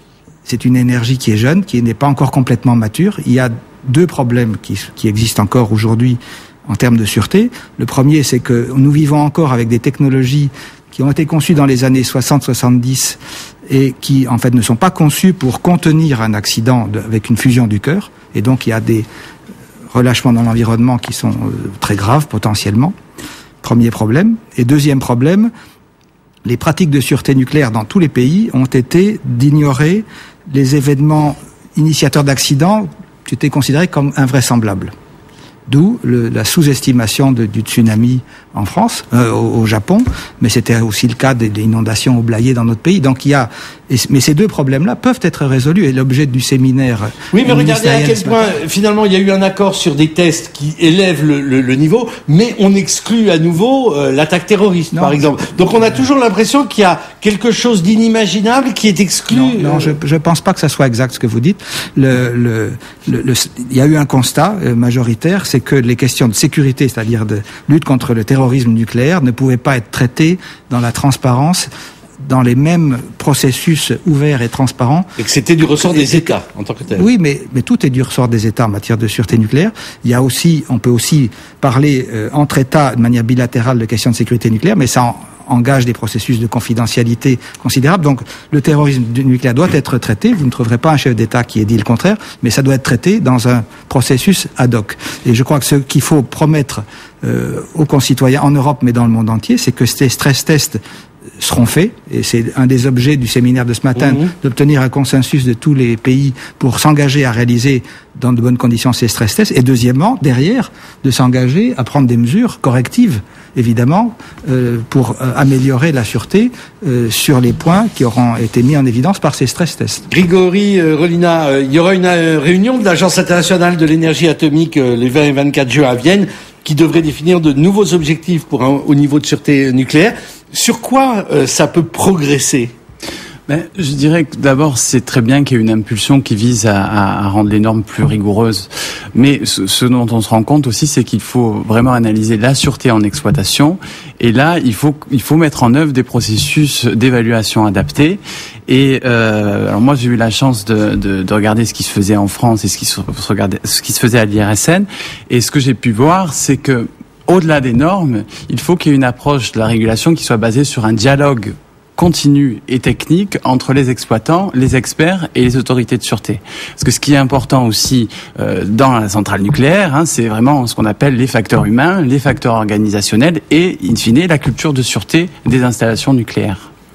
c'est une énergie qui est jeune, qui n'est pas encore complètement mature. Il y a deux problèmes qui, qui existent encore aujourd'hui en termes de sûreté. Le premier, c'est que nous vivons encore avec des technologies qui ont été conçus dans les années 60-70 et qui en fait ne sont pas conçus pour contenir un accident avec une fusion du cœur. Et donc il y a des relâchements dans l'environnement qui sont euh, très graves potentiellement. Premier problème. Et deuxième problème, les pratiques de sûreté nucléaire dans tous les pays ont été d'ignorer les événements initiateurs d'accidents qui étaient considérés comme invraisemblables. D'où la sous-estimation du tsunami en France, euh, au, Japon, mais c'était aussi le cas des, inondations au Blayais dans notre pays. Donc il y a, mais ces deux problèmes-là peuvent être résolus et l'objet du séminaire. Oui, mais regardez à quel point finalement il y a eu un accord sur des tests qui élèvent le, niveau, mais on exclut à nouveau euh, l'attaque terroriste, par exemple. Donc on a toujours l'impression qu'il y a quelque chose d'inimaginable qui est exclu. Non, non euh, je ne pense pas que ça soit exact ce que vous dites. Le, il y a eu un constat majoritaire, c'est que les questions de sécurité, c'est-à-dire de lutte contre le terrorisme nucléaire ne pouvait pas être traité dans la transparence dans les mêmes processus ouverts et transparents. Et que c'était du ressort des États en tant que tel. Oui, mais, mais tout est du ressort des États en matière de sûreté nucléaire. Il y a aussi, on peut aussi parler euh, entre États de manière bilatérale de questions de sécurité nucléaire, mais ça engage des processus de confidentialité considérables. Donc le terrorisme nucléaire doit être traité. Vous ne trouverez pas un chef d'État qui ait dit le contraire, mais ça doit être traité dans un processus ad hoc. Et je crois que ce qu'il faut promettre euh, aux concitoyens en Europe, mais dans le monde entier, c'est que ces stress tests seront faits, et c'est un des objets du séminaire de ce matin, mhm. d'obtenir un consensus de tous les pays pour s'engager à réaliser dans de bonnes conditions ces stress tests, et deuxièmement, derrière, de s'engager à prendre des mesures correctives, évidemment, euh, pour euh, améliorer la sûreté euh, sur les points qui auront été mis en évidence par ces stress tests. Grigory Rolina, il y aura une réunion de l'Agence internationale de l'énergie atomique les 20 et 24 juin à Vienne qui devrait définir de nouveaux objectifs pour un haut niveau de sûreté nucléaire. Sur quoi ça peut progresser? Ben, je dirais que d'abord, c'est très bien qu'il y ait une impulsion qui vise à, à, rendre les normes plus rigoureuses. Mais ce, ce dont on se rend compte aussi, c'est qu'il faut vraiment analyser la sûreté en exploitation. Et là, il faut, il faut mettre en œuvre des processus d'évaluation adaptés. Et euh, alors moi, j'ai eu la chance de, de, de, regarder ce qui se faisait en France et ce qui se, ce qui se faisait à l'IRSN. Et ce que j'ai pu voir, c'est que au-delà des normes, il faut qu'il y ait une approche de la régulation qui soit basée sur un dialogue continue et technique entre les exploitants, les experts et les autorités de sûreté. Parce que ce qui est important aussi euh, dans la centrale nucléaire, hein, c'est vraiment ce qu'on appelle les facteurs humains, les facteurs organisationnels et, in fine, la culture de sûreté des installations nucléaires.